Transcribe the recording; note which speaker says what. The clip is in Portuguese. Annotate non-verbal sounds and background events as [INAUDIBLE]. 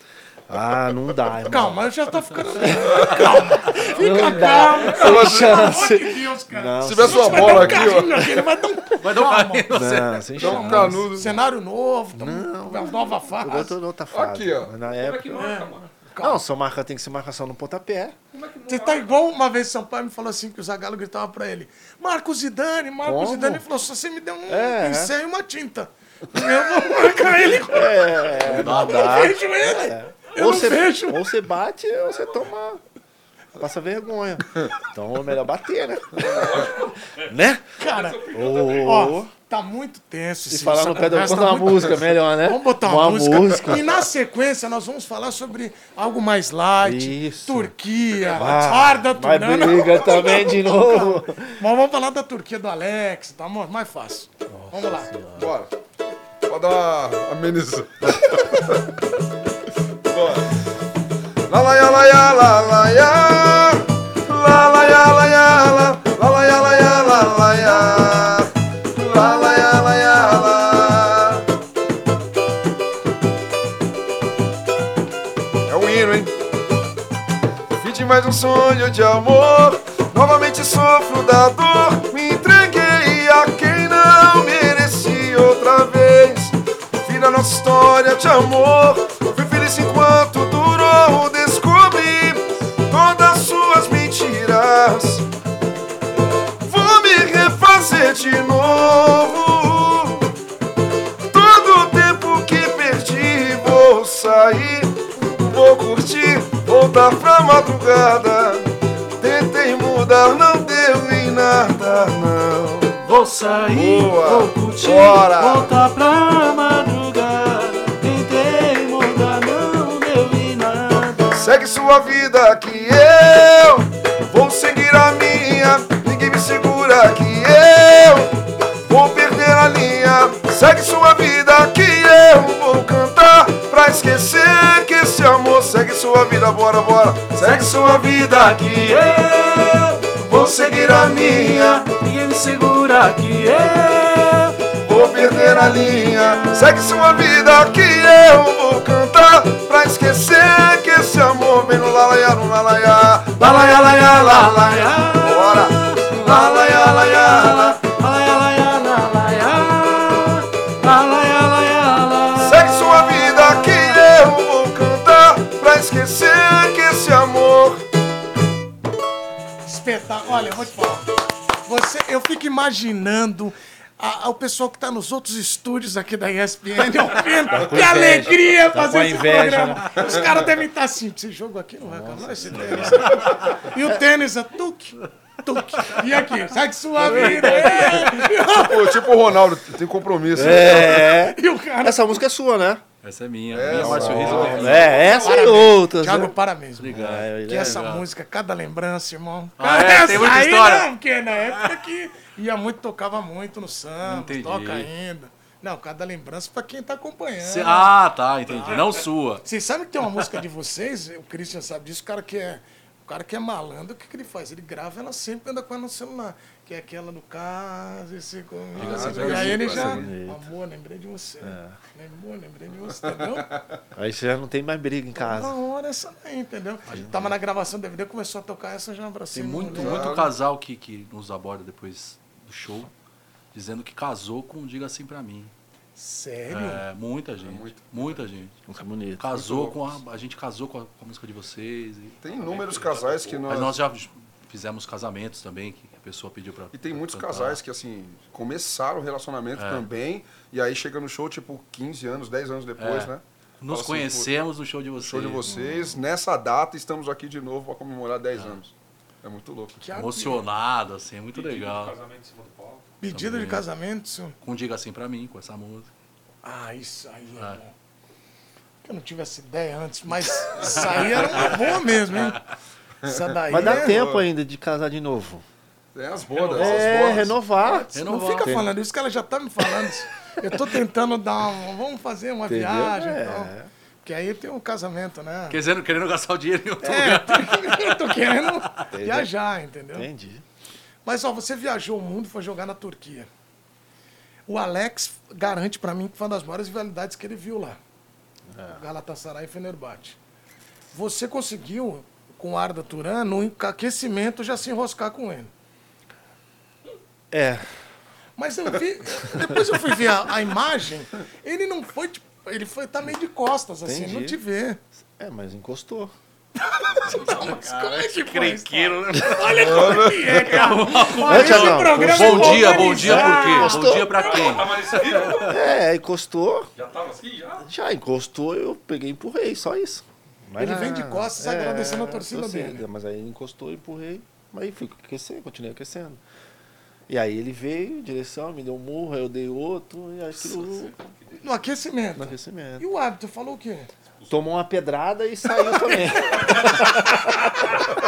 Speaker 1: Ah, não dá, irmão.
Speaker 2: Calma, eu já tô ficando. [LAUGHS] calma. Fica
Speaker 1: Não dá.
Speaker 2: calma,
Speaker 1: Sem
Speaker 2: calma.
Speaker 1: chance.
Speaker 2: Pelo amor de Deus, cara.
Speaker 1: Não,
Speaker 3: Se tiver sua
Speaker 2: Vai dar
Speaker 3: bola
Speaker 2: um
Speaker 3: aqui, ó.
Speaker 2: carrinho aqui, ele vai dar um
Speaker 4: Vai dar um
Speaker 2: Calma.
Speaker 4: carrinho.
Speaker 1: não, sem
Speaker 3: Dá um
Speaker 1: chance.
Speaker 3: canudo.
Speaker 2: cenário novo, tá uma nova fase.
Speaker 1: Eu tô na outra fase.
Speaker 3: Aqui, ó.
Speaker 1: Mas Na
Speaker 5: Como é que
Speaker 1: época...
Speaker 5: marca, mano?
Speaker 1: Não, só marca tem que ser marcação no pontapé.
Speaker 5: Como é que não
Speaker 2: Você
Speaker 5: marca?
Speaker 2: tá igual uma vez Sampaio me falou assim que o Zagallo gritava pra ele: Marcos Zidane, Marcos
Speaker 1: Como?
Speaker 2: Zidane. Ele falou: só você me deu um
Speaker 1: É.
Speaker 2: pincel e uma tinta. Eu vou marcar ele.
Speaker 1: É, não dá.
Speaker 2: Eu vejo ele. Eu
Speaker 1: ou
Speaker 2: não
Speaker 1: É. você,
Speaker 2: vejo.
Speaker 1: ou você bate ou você toma. Passa vergonha. Então é melhor bater, né? né?
Speaker 2: Cara,
Speaker 1: Ou
Speaker 2: ó, tá muito tenso.
Speaker 1: se
Speaker 2: Cid,
Speaker 1: falar
Speaker 2: essa
Speaker 1: no pé do
Speaker 2: conversa
Speaker 1: pão da
Speaker 2: tá muito
Speaker 1: música,
Speaker 2: tensa.
Speaker 1: melhor, né?
Speaker 2: Vamos botar uma, música. E na sequência nós vamos falar sobre algo mais light,
Speaker 1: Isso.
Speaker 2: Turquia,
Speaker 1: Ah,
Speaker 2: Arda
Speaker 1: vai
Speaker 2: Turana.
Speaker 1: briga também de novo.
Speaker 2: Mas vamos falar da Turquia do Alex, tá amor? Mais fácil. vamos lá.
Speaker 3: Bora. Pra dar uma amenizada. [LAUGHS] Bora. Lá, lá, lá, lá, lá, lá, lá, lá. Lá, lá, lá, lá, lá, lá. Lá, lá, lá, lá, lá, lá, lá. Lá, lá, lá, lá, lá, lá. É um hino, hein? Fim de mais um sonho de amor. Novamente sofro da dor. Me entreguei a quem não mereci outra vez. Fim da nossa história de amor. Fui feliz enquanto durou. Descobri todas suas mentiras. Vou me refazer de novo. Todo o tempo que perdi, vou sair, vou curtir, voltar pra madrugada. Tentei mudar, não deu em nada, não.
Speaker 4: Vou sair,
Speaker 3: Boa.
Speaker 4: vou curtir,
Speaker 3: Bora.
Speaker 4: voltar pra madrugada. Tentei mudar, não deu em nada.
Speaker 3: Segue sua vida que eu vou seguir a minha. Ninguém me segura que eu vou perder a linha. Segue sua vida que eu vou cantar pra esquecer que esse amor segue sua vida. Bora, bora. Segue sua vida que eu vou seguir a minha.
Speaker 4: Ninguém me segura que eu
Speaker 3: Vou perder a linha. Segue sua vida que eu vou cantar pra esquecer que esse amor vem no lalaiá, no lalaiá. Lalaiá, lalaiá, lalaiá. Bora. Lalaiá, lalaiá, lalaiá. Segue sua vida que eu vou cantar pra esquecer que esse amor
Speaker 2: Espetáculo. Olha, eu vou te falar. Você, eu fico imaginando a- a- o pessoal que tá nos outros estúdios aqui da
Speaker 1: [LAUGHS]
Speaker 2: ESPN ouvindo. que
Speaker 1: Tá inveja, né?
Speaker 2: alegria
Speaker 1: tá
Speaker 2: fazer
Speaker 1: com
Speaker 2: esse
Speaker 1: inveja,
Speaker 2: programa. Os caras devem estar assim. Esse jogo aqui não vai acabar esse tênis. é E o tênis é tuque, tuque. E aqui, sai de
Speaker 1: Tá
Speaker 2: sua vida. [LAUGHS]
Speaker 3: Pô, tipo o Ronaldo, tem compromisso. né?
Speaker 1: É.
Speaker 2: E o cara...
Speaker 1: Essa música é sua, né?
Speaker 4: Essa é minha, minha Márcio
Speaker 1: É,
Speaker 4: Riso.
Speaker 1: essa e outras.
Speaker 2: Thiago,
Speaker 1: né?
Speaker 2: parabéns. mano.
Speaker 1: É,
Speaker 2: Que
Speaker 1: é,
Speaker 2: essa música, cada lembrança, irmão.
Speaker 4: Ah, é? Tem muita
Speaker 2: aí
Speaker 4: história?
Speaker 2: Não, porque na época que ia muito, tocava muito no samba,
Speaker 4: Entendi.
Speaker 2: toca ainda. Não, cada lembrança pra quem tá acompanhando.
Speaker 4: Cê- Ah, tá, entendi. Não sua.
Speaker 2: Vocês sabem que tem uma música de vocês, o Christian sabe disso, o cara que é, o cara que é malandro, o que, que ele faz? Ele grava ela sempre anda com ela no celular. Que é aquela no caso, esse comigo.
Speaker 4: Ah,
Speaker 2: e aí ele já. Amor, lembrei de você.
Speaker 4: É.
Speaker 2: Amor, lembrei de você, entendeu?
Speaker 1: Aí você já não tem mais briga em casa.
Speaker 2: Na hora essa daí, entendeu? Tava na gravação do DVD, começou a tocar essa já né? abracei.
Speaker 4: Tem muito,
Speaker 2: mulher.
Speaker 4: muito casal que, que nos aborda depois do show, dizendo que casou com Diga Assim Pra Mim.
Speaker 2: Sério?
Speaker 4: É, muita gente. muita gente.
Speaker 1: Muito bonito.
Speaker 4: Casou com a. A gente casou com a, com a música de vocês. e-
Speaker 3: Tem inúmeros casais que
Speaker 4: Mas
Speaker 3: nós.
Speaker 4: É, nós já fizemos casamentos também, que a pessoa pediu pra.
Speaker 3: E tem
Speaker 4: pra
Speaker 3: muitos
Speaker 4: cantar.
Speaker 3: casais que, assim, começaram o relacionamento também, e aí chega no show, tipo, 15 anos, 10 anos depois,
Speaker 4: É.
Speaker 3: né? Fala assim,
Speaker 4: Nos
Speaker 3: pô,
Speaker 4: conhecemos no show de vocês.
Speaker 3: Show de vocês, nessa data estamos aqui de novo para comemorar 10 anos. É muito louco.
Speaker 2: Que a-
Speaker 4: Emocionado, assim, é muito
Speaker 5: Pedido de
Speaker 4: legal.
Speaker 5: Casamento em cima do palco.
Speaker 2: Pedido de
Speaker 4: Também. né?
Speaker 2: casamento, senhor.
Speaker 4: Com Diga Assim Pra Mim, com essa música.
Speaker 2: Ah, isso aí é
Speaker 4: Ah.
Speaker 2: bom. Eu não tive essa ideia antes,
Speaker 4: [LAUGHS]
Speaker 2: mas isso aí era uma boa mesmo, hein? Essa daí
Speaker 1: Mas dá
Speaker 2: é-
Speaker 1: tempo ainda de casar de novo.
Speaker 3: Tem É as bodas, as
Speaker 1: É,
Speaker 3: bodas.
Speaker 1: renovar.
Speaker 2: Não
Speaker 4: Renovar.
Speaker 2: fica falando isso, que ela já tá me falando isso. Eu tô tentando dar uma... Vamos fazer uma
Speaker 1: Entendeu?
Speaker 2: viagem e
Speaker 1: É.
Speaker 2: tal. Porque aí tem um casamento, né?
Speaker 4: Querendo, querendo gastar o dinheiro em outro
Speaker 2: É,
Speaker 4: lugar.
Speaker 2: tem- [LAUGHS] eu tô querendo viajar, entendeu?
Speaker 1: Entendi.
Speaker 2: Mas ó, você viajou o mundo e foi jogar na Turquia. O Alex garante pra mim que foi uma das maiores rivalidades que ele viu lá. Galatasaray e Fenerbahçe. Você conseguiu, com o Arda Turan, no aquecimento já se enroscar com ele.
Speaker 1: É,
Speaker 2: Mas eu vi. Depois eu fui ver a, a imagem, ele não foi. Tipo, ele foi, tá meio de costas, assim,
Speaker 1: Entendi.
Speaker 2: não te vê.
Speaker 1: é, mas encostou.
Speaker 2: Não, mas como é que foi? isso?
Speaker 4: Queiro, né?
Speaker 2: Olha como que é, cara. Olha,
Speaker 1: Ô,
Speaker 2: esse
Speaker 1: Thiagão,
Speaker 2: programa é
Speaker 4: Bom dia, bom dia por
Speaker 1: Ah,
Speaker 4: quê?
Speaker 1: gostou?
Speaker 4: Bom dia pra quem?
Speaker 5: Tava nesse nível?
Speaker 1: É, encostou,
Speaker 5: Tá Já tava assim? Já?
Speaker 1: já encostou, eu peguei e empurrei, só isso. Mas
Speaker 2: Ele
Speaker 1: não-
Speaker 2: vem de costas agradecendo a torcida dele.
Speaker 1: Mas aí encostou, empurrei, mas aí fui aquecendo, continuei aquecendo. E aí ele veio, direção, me deu um murro, aí eu dei outro, e aquilo
Speaker 2: No aquecimento.
Speaker 1: no aquecimento.
Speaker 2: E o árbitro falou o quê?
Speaker 1: Tomou uma pedrada e saiu também.